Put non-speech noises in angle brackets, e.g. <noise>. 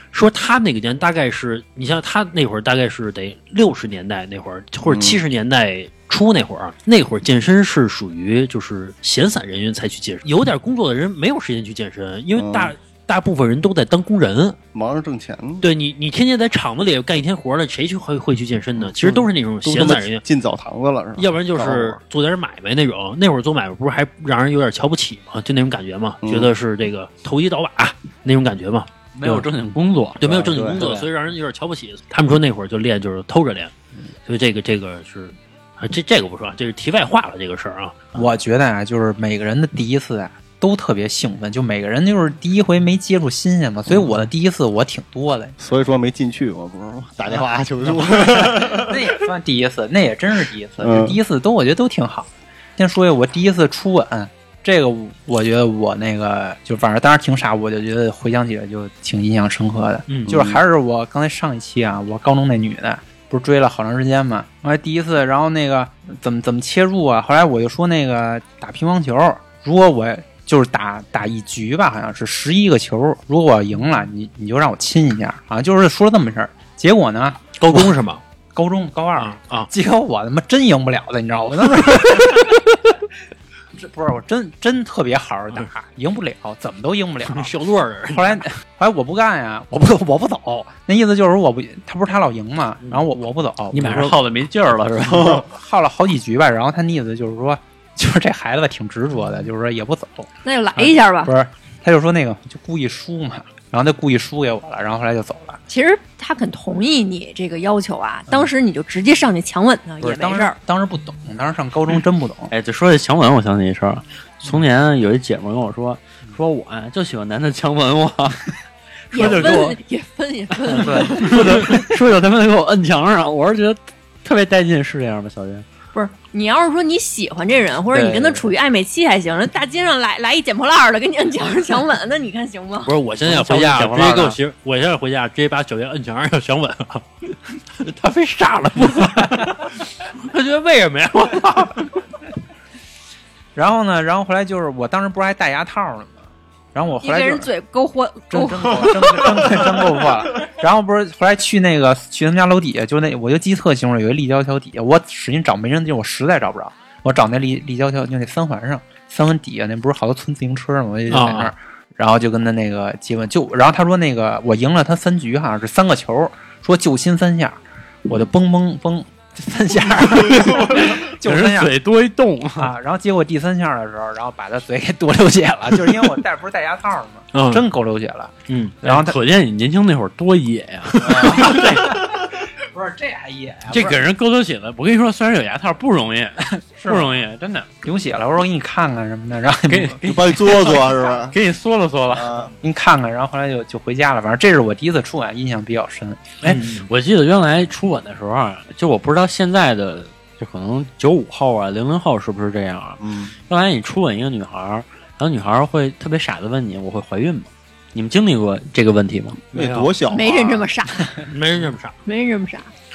说他那个年大概是你像他那会儿大概是得六十年代那会儿或者嗯七十年代。初那会儿，啊，那会儿健身是属于就是闲散人员才去健身，有点工作的人没有时间去健身，因为大、嗯大部分人都在当工人。忙着挣钱呢，对你，你天天在厂子里干一天活儿了，谁去会会去健身呢？其实都是那种都闲他妈散人员，进澡堂子了是吧？要不然就干是活做点买卖那种。那会儿做买卖不是还让人有点瞧不起嘛，就那种感觉嘛，嗯觉得是这个投机倒把啊那种感觉嘛，没有正经工作，啊对，没有正经对工作，对所以让人有点瞧不起。他们说那会儿就练就是偷着练，所以这个这个是。啊，这这个不说，这是题外话了，这个事儿啊，嗯我觉得啊，就是每个人的第一次啊，都特别兴奋，就每个人就是第一回没接触新鲜嘛，所以我嗯的第一次我挺多的，所以说没进去，我不是吗打电话求助。 <laughs> 那也算第一次，那也真是第一次，嗯就第一次都我觉得都挺好。先说一下我第一次初吻，这个我觉得我那个就反正当时挺傻，我就觉得回想起来就挺印象深刻的。嗯就是还是我刚才上一期啊，我高中那女的不是追了好长时间嘛，后来第一次，然后那个怎么怎么切入啊？后来我就说那个打乒乓球，如果我就是打打一局吧，好像是十一个球，如果我赢了，你你就让我亲一下，好像就是说了这么事儿。结果呢，高中是吗？高中高二啊啊，结果我他妈真赢不了的，你知道 <laughs> 吗？我当时这不是我真真特别好好打， <laughs> 赢不了，怎么都赢不了。小乐儿，后来后来我不干呀，我不我不走，那意思就是我不他不是他老赢嘛，嗯然后我我不走，你我买说耗的没劲儿了是吧？耗了好几局吧，然后他那意思就是说，就是这孩子吧挺执着的，嗯就是说也不走，那就来一下吧不。是他就说那个就故意输嘛，然后就故意输给我了，然后后来就走了。其实他肯同意你这个要求啊，当时你就直接上去强吻他不也是当没事时儿。当时不懂，当时上高中真不懂，哎，就说起强吻，我想起一事儿，从前有一姐们儿跟我说，说我呀就喜欢男的强吻我，也说就给我分 <laughs> 也分也分，对，说的 <laughs> 说有他们给我摁墙上，我是觉得特别带劲，是这样吗？小云，不是你要是说你喜欢这人，或者你跟他处于暧昧期还行，人大街上来来一捡破烂儿的，给你摁脚上强 <laughs> 吻，那你看行吗？ <laughs> 不是，我现在回家直接给我媳妇，我现在回家直接把小月摁墙上要强吻了， <laughs> 他非傻了不？ <laughs> 他觉得为什么呀？我然后呢，然后回来就是我当时不是还戴牙套呢吗？然后我回一来被就人嘴勾豁真勾真够真真真真够破了。然后不是后来去那个去他们家楼底下，就那我就记特清楚，有一立交桥底下，我使劲找没人的地儿，我实在找不着，我找那立立交桥就那三环上，三环底下那不是好多村自行车吗？我就在那儿。然后就跟他那个接吻，就然后他说那个我赢了他三局，好像是三个球，说就亲三下，我就嘣嘣嘣三下，就有三人下，嘴多一动， <laughs> 啊，然后结果第三下的时候，然后把他嘴给剁流血了，就是因为我戴不是戴牙套了吗？嗯 <laughs> 真够流血了。嗯，然后他可见你年轻那会儿多野呀、不是 <laughs> 这还野呀这给人勾头血了。我跟你说，虽然有牙套不容易，不容易，真的流血了，我说我给你看看什么的，然后给给给把你嘬嘬是吧？给你缩了缩了。啊，你看看，然后后来就就回家了。反正这是我第一次出来，印象比较深。哎，我记得原来初吻的时候啊，就我不知道现在的，就可能九五后啊、零零后是不是这样啊？嗯，原来你初吻一个女孩儿，然后女孩儿会特别傻的问你：“我会怀孕吗？”你们经历过这个问题吗？那多小啊，没人这么傻，没人这么傻。没人这么傻。